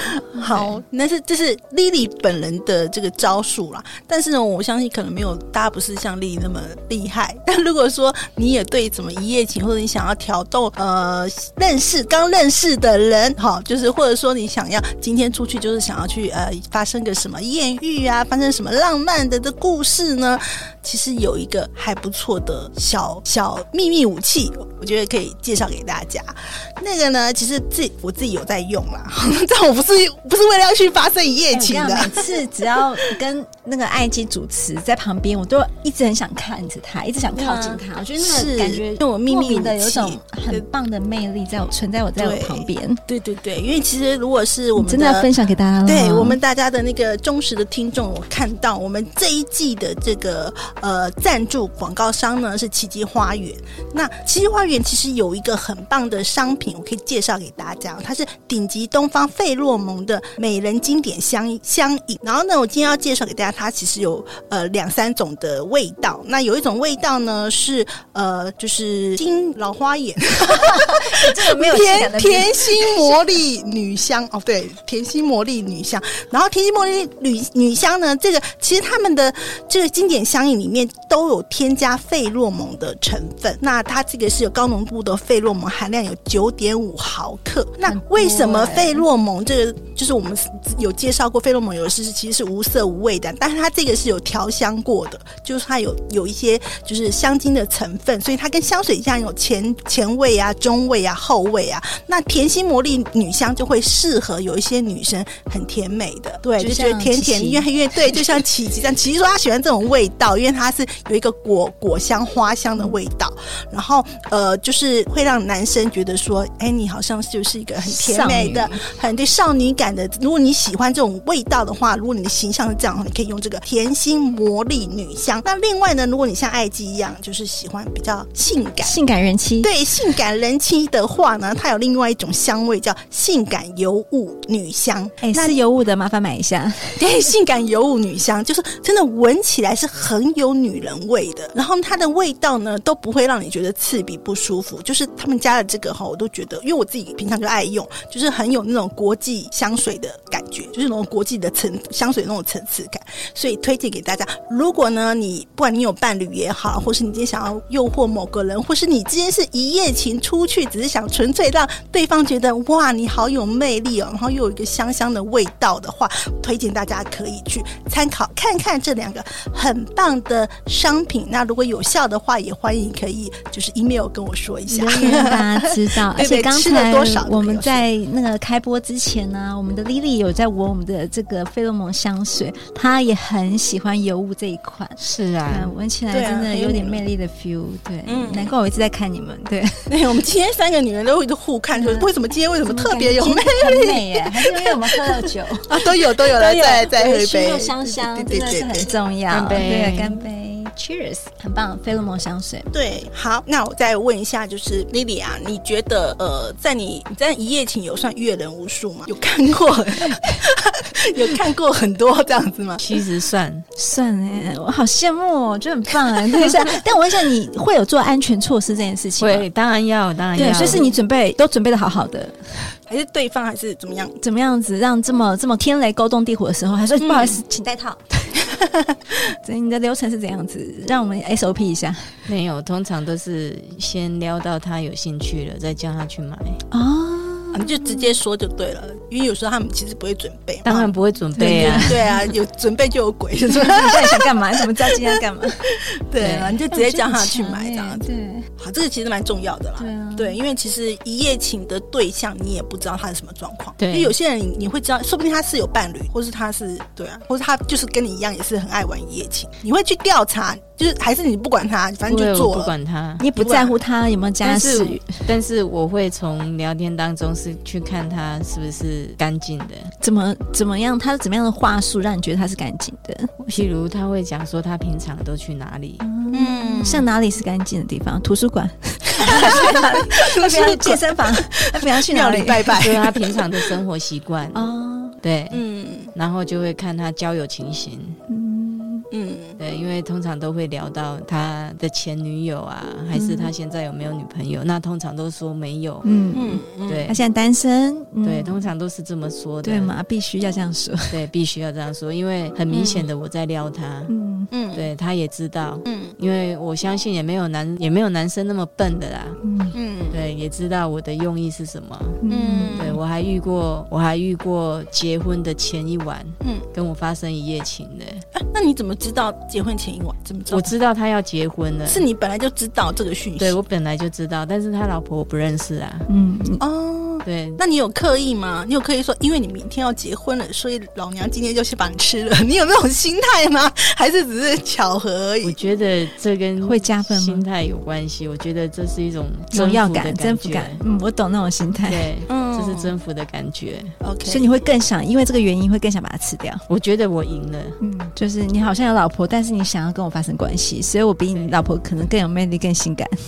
好，那是这是 Lily 本人的这个招数啦。但是呢，我相信可能没有大家不是像 Lily 那么厉害。 但如果说你也对怎么一夜情，或者你想要挑逗呃认识刚认识的人，哈，就是或者说你想要今天出去就是想要去呃发生个什么艳遇啊，发生什么浪漫的的故事呢？其实有一个还不错的小小秘密武器，我觉得可以介绍给大家。那个呢，其实自己我自己有在用啦， 但我不是不是为了要去发生一夜情哎我的跟你。讲每次只要跟那个爱姬主持在旁边，我都一直很想看着他，一直想靠近他。我觉得那嗯是个感觉那种秘密莫名的武器有一种很棒的魅力在我存在我在我对旁边。对对对，因为其实如果是我们真的要分享给大家了，对我们大家的那个忠实的听众，我看到我们这一季的这个呃赞助广告商呢是奇迹花园。那奇迹花园其实有一个很棒的商品，我可以介绍给大家，它是顶级东方费洛蒙的美人经典香香饮。然后呢，我今天要介绍给大家，它其实有呃两三种的味道。那有一种味道呢是呃就是金老花眼。这个没有性感甜的甜心魔力女香哦，对，甜心魔力女香。然后甜心魔力女女香呢，这个其实他们的这个经典香饮里面都有添加费洛蒙的成分。那它这个是有高浓度的费洛蒙含量，有九点五毫克。那很多为什么欸费洛蒙这个就是我们有介绍过，费洛蒙有的是其实是无色无味的，但是它这个是有调香过的，就是它有有一些就是香精的成分，所以它跟香水一样有前前味啊、中味啊、后味啊。那甜心魔力女香就会适合有一些女生很甜美的，对，就就觉得像甜琪甜，琪因为因为对，就像奇迹这样，奇迹说她喜欢这种味道，因为它是有一个果果香、花香的味道，然后呃，就是会让男生觉得说，哎，你好像就是一个很甜美的少、很对少女感的。如果你喜欢这种味道的话，如果你的形象是这样的话，你可以用这个甜心魔力女香。那另外呢，如果你像艾姬一样，就是喜欢比较性感。性感人妻，对性感人妻的话呢，它有另外一种香味叫性感尤物女香。哎，那是尤物的麻烦买一下。 对，性感尤物女香，就是真的闻起来是很有女人味的。然后它的味道呢，都不会让你觉得刺鼻不舒服。就是他们家的这个哈，我都觉得，因为我自己平常就爱用，就是很有那种国际香水的感觉，就是那种国际的层香水那种层次感。所以推荐给大家，如果呢，你不管你有伴侣也好，或是你今天想要诱惑某个人，或是你今天是一夜情出去，只是想纯粹让对方觉得哇，你好有魅力哦，然后又有一个香香的味道的话，推荐大家可以去参考看看这两个很棒的商品。那如果有效的话，也欢迎可以就是 email 跟我说一下。。留言让大家知道对而且对刚吃了才多少都没有我们在那个开播之前呢，我们的 Lily 有在闻我们的这个费洛蒙香水，她也很喜欢尤物这一款。是啊啊，，闻起来对啊真的很有有点女人魅力的 feel，对，嗯难怪我一直在看你们， 对， 对，我们今天三个女人都一直互看，说哎为什么今天为什么特别有怎魅么感觉很美耶，还是因为我们喝了酒， 啊？都 有都有了，对再再喝一熏杯肉，香香，对对真的对是对很对。重要，干杯对，干杯，Cheers，很棒，费洛蒙香水。对，好，那我再问一下，就是 Lily 啊，你觉得呃，在你你在一夜情有算阅人无数吗？有看过， 有看过很多这样子吗？其实算算哎，我好羡慕、哦，就很棒哎。对，是啊但我问一下， 你会有做安全措施这件事情吗？会，当然要，当然要。对，所以是你准备都准备的好好的，还是对方还是怎么样？怎么样子让这么这么天雷勾动地火的时候，还说、不好意思，请戴套， 所以你的流程是怎样子？让我们 SOP 一下没有，通常都是先撩到他有兴趣了，再叫他去买。哦。你就直接说就对了，因为有时候他们其实不会准备嘛。当然不会准备啊，对啊，有准备就有鬼， 是你吧？到底想干嘛？你怎么知道今天要干嘛？对啊，你就直接叫他去买这样子。对好，这个其实蛮重要的啦。对嗯啊，对，因为其实一夜情的对象你也不知道他是什么状况，对因为有些人你你会知道，说不定他是有伴侣，或是他是对啊，或是他就是跟你一样也是很爱玩一夜情，你会去调查，就是还是你不管他，反正对就我做不了。管他。你也不在乎他有没有家但室是，但是我会从聊天当中是去看他是不是干净的，怎么怎么样，他怎么样的话术让你觉得他是干净的？譬如他会讲说他平常都去哪里，嗯像哪里是干净的地方？图书馆，要不要去健身房？要不要去庙哪里里？拜拜， 就是他啊平常的生活习 惯，哦，对，嗯然后就会看他交友情形，嗯，嗯对，因为通常都会聊到他的前女友啊，嗯还是他现在有没有女朋友，那通常都说没有，嗯，嗯嗯，对他现在单身，嗯对，通常都是这么说的，对？嘛，必须要这样说，对，必须要这样说，因为很明显的我在撩他，嗯嗯对，他也知道，嗯因为我相信也没有男也没有男生那么笨的啦，嗯嗯对，也知道我的用意是什么。嗯对我还遇过，我还遇过结婚的前一晚，嗯嗯，跟我发生一夜情的，啊那你怎么知道结婚前一晚？怎么知我道？知道他要结婚了，是你本来就知道这个讯息，对我本来就知道，但是他老婆我不认识啊，嗯嗯哦。对，那你有刻意吗？你有刻意说，因为你明天要结婚了，所以老娘今天就先把你吃了？你有那种心态吗？ 还是只是巧合而我已？觉得这跟会加分吗心态有关系，我觉得这是一种荣征耀服的感、征服觉感，，嗯，我懂那种心态，对，嗯这是征服的感觉， OK，所以你会更想，因为这个原因会更想把它吃掉。我觉得我赢了，嗯，就是你好像有老婆，但是你想要跟我发生关系，所以我比你老婆可能更有魅力、更性感。